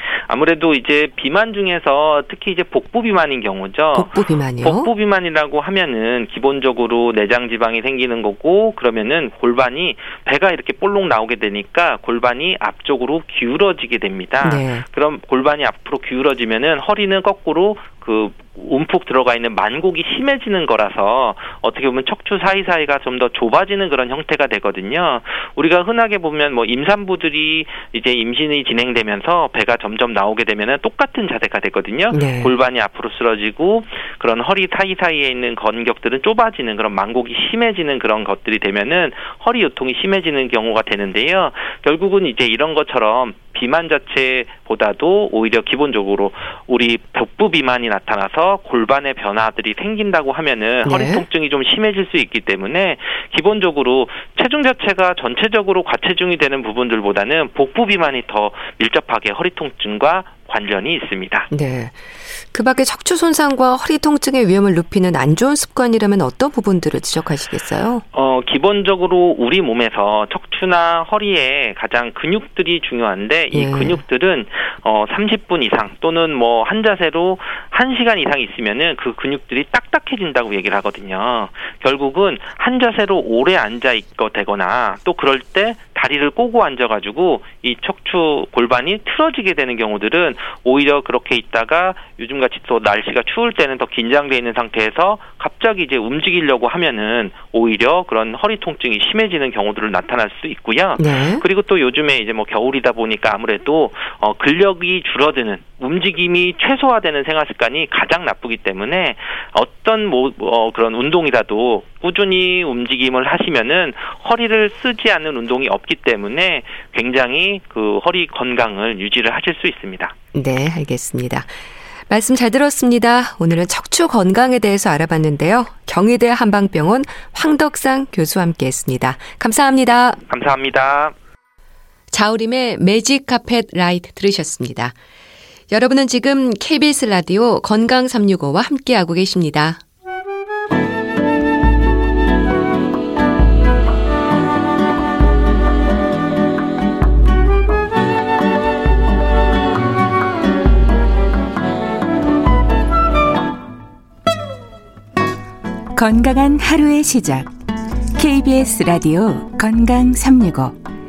아무래도 이제 비만 중에서 특히 이제 복부 비만인 경우죠. 복부 비만이요? 복부 비만이라고 하면은 기본적으로 내장 지방이 생기는 거고 그러면은 골반이 배가 이렇게 볼록 나오게 되니까 골반이 앞쪽으로 기울어지게 됩니다. 네. 그럼 골반이 앞으로 기울어지면은 허리는 거꾸로 그 움푹 들어가 있는 만곡이 심해지는 거라서 어떻게 보면 척추 사이사이가 좀 더 좁아지는 그런 형태가 되거든요. 우리가 흔하게 보면 뭐 임산부들이 이제 임신이 진행되면서 배가 점점 나오게 되면은 똑같은 자세가 되거든요. 네. 골반이 앞으로 쓰러지고 그런 허리 사이사이에 있는 건격들은 좁아지는 그런 만곡이 심해지는 그런 것들이 되면은 허리 요통이 심해지는 경우가 되는데요. 결국은 이제 이런 것처럼 비만 자체보다도 오히려 기본적으로 우리 복부 비만이 나타나서 골반의 변화들이 생긴다고 하면은 네. 허리 통증이 좀 심해질 수 있기 때문에 기본적으로 체중 자체가 전체적으로 과체중이 되는 부분들보다는 복부 비만이 더 밀접하게 허리 통증과 관련이 있습니다. 네. 그 밖에 척추 손상과 허리 통증의 위험을 높이는 안 좋은 습관이라면 어떤 부분들을 지적하시겠어요? 어, 기본적으로 우리 몸에서 척추나 허리에 가장 근육들이 중요한데 이 예. 근육들은 어, 30분 이상 또는 뭐 한 자세로 1시간 이상 있으면은 그 근육들이 딱딱해진다고 얘기를 하거든요. 결국은 한 자세로 오래 앉아 있거 되거나 또 그럴 때 다리를 꼬고 앉아가지고 이 척추 골반이 틀어지게 되는 경우들은 오히려 그렇게 있다가 요즘같이 또 날씨가 추울 때는 더 긴장돼 있는 상태에서 갑자기 이제 움직이려고 하면은 오히려 그런 허리 통증이 심해지는 경우들을 나타날 수 있고요. 네. 그리고 또 요즘에 이제 뭐 겨울이다 보니까 아무래도 어 근력이 줄어드는 움직임이 최소화되는 생활 습관이 가장 나쁘기 때문에 어떤 뭐 어, 그런 운동이라도 꾸준히 움직임을 하시면은 허리를 쓰지 않는 운동이 없기 때문에 굉장히 그 허리 건강을 유지를 하실 수 있습니다. 네, 알겠습니다. 말씀 잘 들었습니다. 오늘은 척추 건강에 대해서 알아봤는데요. 경희대 한방병원 황덕상 교수와 함께 했습니다. 감사합니다. 감사합니다. 자우림의 매직 카펫 라이트 들으셨습니다. 여러분은 지금 KBS 라디오 건강 365와 함께하고 계십니다. 건강한 하루의 시작. KBS 라디오 건강 365.